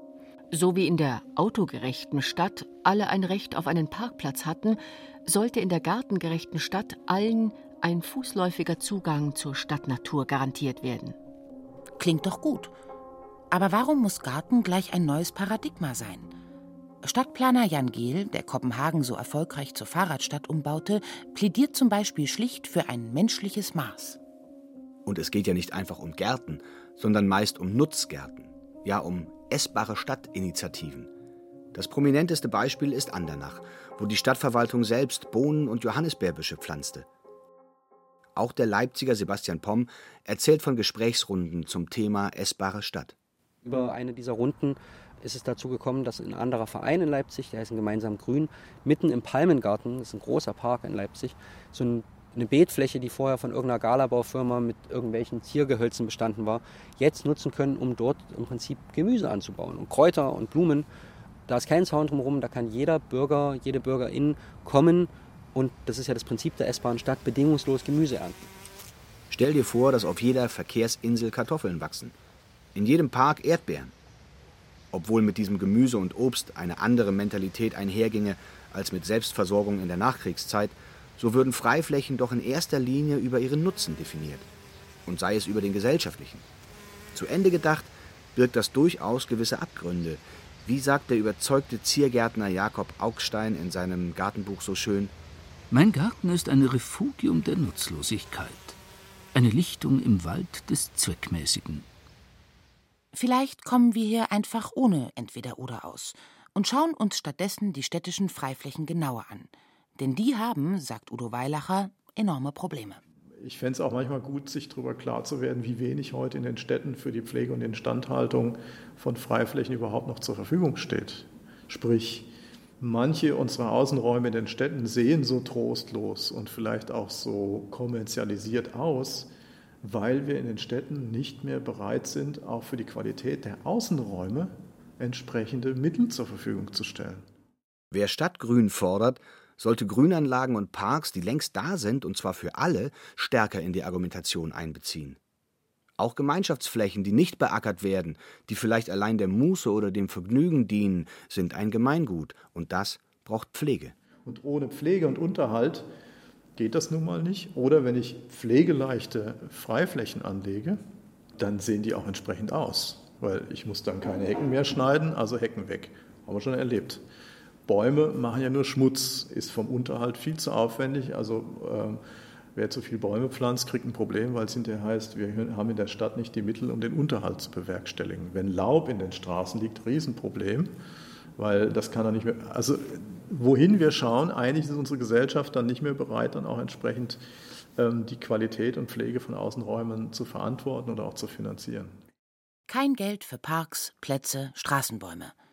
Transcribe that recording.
So wie in der autogerechten Stadt alle ein Recht auf einen Parkplatz hatten, sollte in der gartengerechten Stadt allen ein fußläufiger Zugang zur Stadtnatur garantiert werden. Klingt doch gut. Aber warum muss Garten gleich ein neues Paradigma sein? Stadtplaner Jan Gehl, der Kopenhagen so erfolgreich zur Fahrradstadt umbaute, plädiert zum Beispiel schlicht für ein menschliches Maß. Und es geht ja nicht einfach um Gärten, sondern meist um Nutzgärten. ja um essbare Stadtinitiativen. Das prominenteste Beispiel ist Andernach, wo die Stadtverwaltung selbst Bohnen und Johannisbeerbüsche pflanzte. Auch der Leipziger Sebastian Pomm erzählt von Gesprächsrunden zum Thema essbare Stadt. Über eine dieser Runden ist es dazu gekommen, dass ein anderer Verein in Leipzig, der heißt Gemeinsam Grün, mitten im Palmengarten, das ist ein großer Park in Leipzig, so eine Beetfläche, die vorher von irgendeiner Galabaufirma mit irgendwelchen Ziergehölzen bestanden war, jetzt nutzen können, um dort im Prinzip Gemüse anzubauen und Kräuter und Blumen. Da ist kein Zaun drumherum, da kann jeder Bürger, jede Bürgerin kommen und das ist ja das Prinzip der S-Bahn Stadt, bedingungslos Gemüse ernten. Stell dir vor, dass auf jeder Verkehrsinsel Kartoffeln wachsen. In jedem Park Erdbeeren. Obwohl mit diesem Gemüse und Obst eine andere Mentalität einherginge als mit Selbstversorgung in der Nachkriegszeit, so würden Freiflächen doch in erster Linie über ihren Nutzen definiert. Und sei es über den gesellschaftlichen. Zu Ende gedacht birgt das durchaus gewisse Abgründe. Wie sagt der überzeugte Ziergärtner Jakob Augstein in seinem Gartenbuch so schön, mein Garten ist ein Refugium der Nutzlosigkeit, eine Lichtung im Wald des Zweckmäßigen. Vielleicht kommen wir hier einfach ohne entweder oder aus und schauen uns stattdessen die städtischen Freiflächen genauer an. Denn die haben, sagt Udo Weilacher, enorme Probleme. Ich fände es auch manchmal gut, sich darüber klar zu werden, wie wenig heute in den Städten für die Pflege und Instandhaltung von Freiflächen überhaupt noch zur Verfügung steht. Sprich, manche unserer Außenräume in den Städten sehen so trostlos und vielleicht auch so kommerzialisiert aus, weil wir in den Städten nicht mehr bereit sind, auch für die Qualität der Außenräume entsprechende Mittel zur Verfügung zu stellen. Wer Stadtgrün fordert, sollte Grünanlagen und Parks, die längst da sind, und zwar für alle, stärker in die Argumentation einbeziehen. Auch Gemeinschaftsflächen, die nicht beackert werden, die vielleicht allein der Muße oder dem Vergnügen dienen, sind ein Gemeingut und das braucht Pflege. Und ohne Pflege und Unterhalt geht das nun mal nicht. Oder wenn ich pflegeleichte Freiflächen anlege, dann sehen die auch entsprechend aus, weil ich muss dann keine Hecken mehr schneiden, also Hecken weg. Haben wir schon erlebt. Bäume machen ja nur Schmutz, ist vom Unterhalt viel zu aufwendig. Also ähm, Wer zu viel Bäume pflanzt, kriegt ein Problem, weil es hinterher heißt, wir haben in der Stadt nicht die Mittel, um den Unterhalt zu bewerkstelligen. Wenn Laub in den Straßen liegt, Riesenproblem, weil das kann er nicht mehr. Also wohin wir schauen, eigentlich ist unsere Gesellschaft dann nicht mehr bereit, dann auch entsprechend ähm, die Qualität und Pflege von Außenräumen zu verantworten oder auch zu finanzieren. Kein Geld für Parks, Plätze, Straßenbäume.